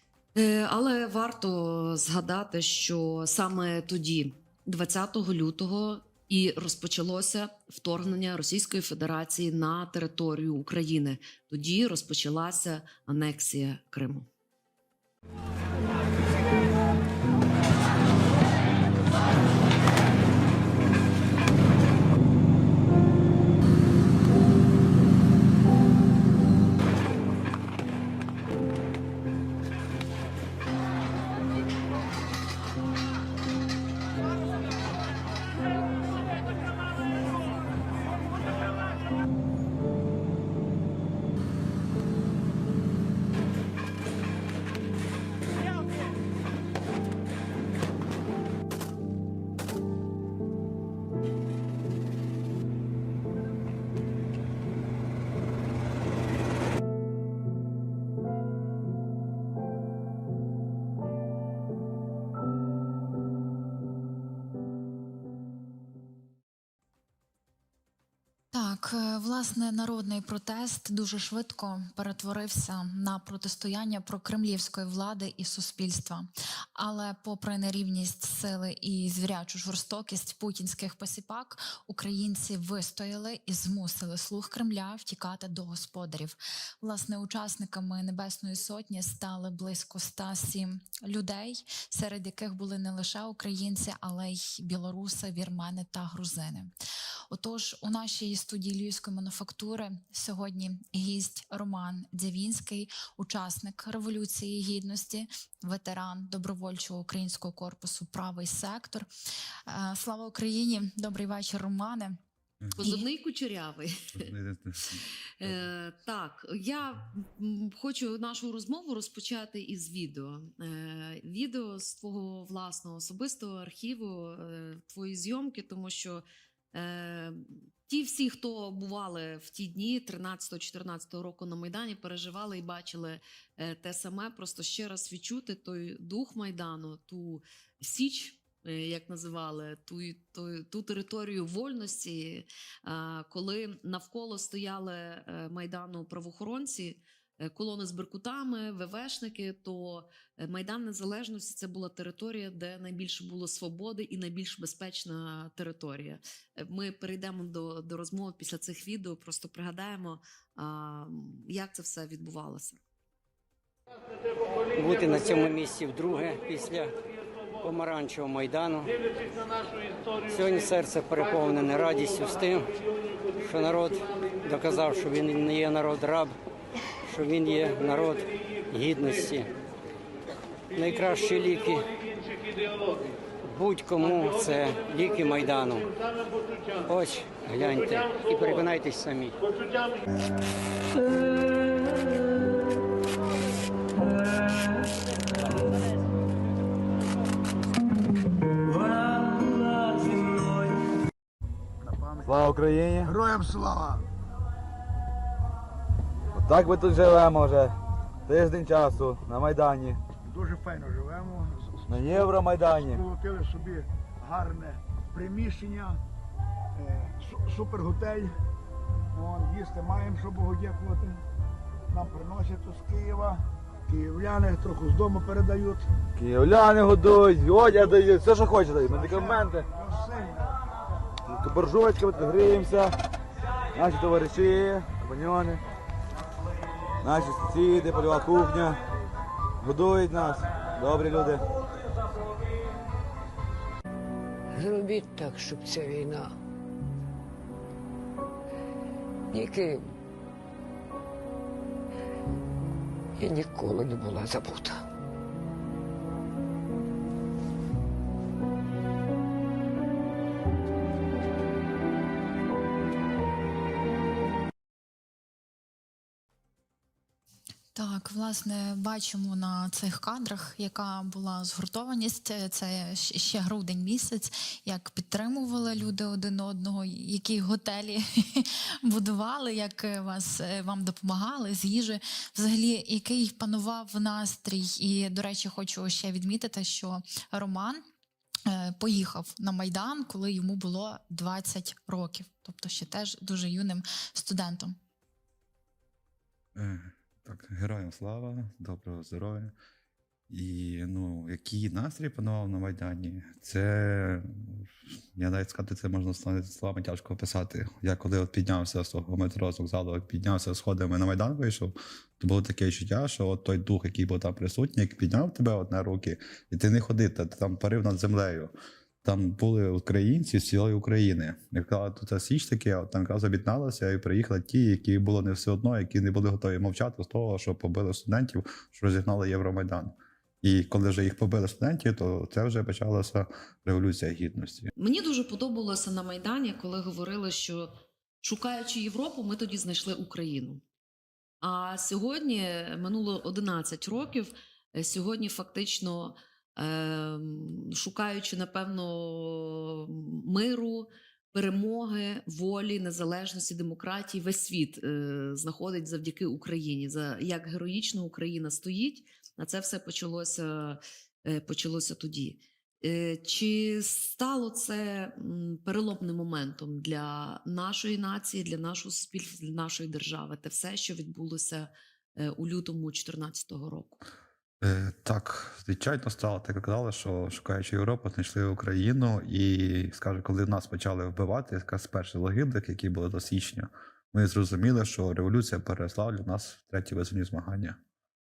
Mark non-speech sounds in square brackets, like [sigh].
Е, але варто згадати, що саме тоді, 20 лютого, і розпочалося вторгнення Російської Федерації на територію України. Тоді розпочалася анексія Криму. Так, е, власне, народний протест дуже швидко перетворився на протистояння прокремлівської влади і суспільства. Але, попри нерівність сили і звірячу жорстокість путінських посіпак, українці вистояли і змусили слуг Кремля втікати до господарів. Власне, учасниками Небесної Сотні стали близько 107 людей, серед яких були не лише українці, але й білоруси, вірмени та грузини. Отож, у нашій студії Львівської мануфактури сьогодні гість Роман Дзявінський, учасник Революції Гідності, ветеран добровольчого українського корпусу Правий сектор. Е, Слава Україні! Добрий вечір, Романе. Позивний кучерявий. Е, так, я хочу нашу розмову розпочати із відео. Е, відео з твого власного особистого архіву, твої зйомки, тому що ті всі, хто бували в ті дні 13-14 року на Майдані, переживали і бачили е, те саме. Просто ще раз відчути той дух Майдану, ту січ. е, Як називали ту, ту, ту територію вольності, коли навколо стояли е, майдану правоохоронці, е, колони з беркутами, ВВшники, то е, майдан незалежності це була територія, де найбільше було свободи і найбільш безпечна територія. Е, Ми перейдемо до, до розмови після цих відео. Просто пригадаємо, а, як це все відбувалося. бути на цьому місці вдруге після помаранчевого майдану. Сьогодні серце переповнене радістю з тим, що народ доказав, що він не є народ раб, що він є народ гідності. Найкращі ліки будь-кому це ліки майдану. Ось гляньте і переконайтесь самі. Слава Україні! Героям слава! Так ми тут живемо вже тиждень часу на Майдані, Дуже файно живемо. На Євромайдані. Сколотили собі гарне приміщення, е, су- суперготель. Їсти маємо, що Богу дякувати. Нам приносять з Києва. Київляни трохи з дому передають. Київляни годують, одяг дають, все, що хочете дають, медикаменти. Тут гріємося. Наші товариші, компаньони, наші сусіди, польова кухня. Годують нас, добрі люди. Зробіть так, щоб ця війна ніким і ніколи не була забута. Власне, бачимо на цих кадрах, яка була згуртованість. Е, Це ще грудень місяць, як підтримували люди один одного, які готелі [laughs] будували, як е, вас е, вам допомагали з їжі. Взагалі, який панував настрій. І, до речі, хочу ще відмітити, що Роман. Поїхав на майдан, коли йому було 20 років, тобто ще теж дуже юним студентом. Так, героям слава, доброго здоров'я. І ну, який настрій панував на Майдані, це я навіть сказати, це можна словами- тяжко описати. Я коли от піднявся з того метро з вокзалу, піднявся сходами на Майдан вийшов, то було таке відчуття, що от той дух, який був там присутній, як підняв тебе от на руки, і ти не ходив, ти там парив над землею. Там були українці з цілої України. Яка тут Січ таке, от там якраз об'єдналася і приїхали ті, які було не все одно, які не були готові мовчати з того, що побили студентів, що розігнали Євромайдан. І коли вже їх побили студентів, то це вже почалася революція гідності. Мені дуже подобалося на Майдані, коли говорили, що шукаючи Європу, ми тоді знайшли Україну. А сьогодні минуло 11 років. е, Сьогодні фактично шукаючи, напевно, миру, перемоги, волі, незалежності, демократії, весь світ е, знаходить завдяки Україні. За як героїчно Україна стоїть, а це все почалося, е, почалося тоді. Е, Чи стало це переломним моментом для нашої нації, для нашого суспільства, для нашої держави? Те все, що відбулося у лютому 2014 року? Е, так, звичайно, стало так казали, що шукаючи Європу, знайшли Україну, і скаже, коли нас почали вбивати, якраз перші логібник, які були до січня, ми зрозуміли, що революція переросла для нас в треті визвольні змагання.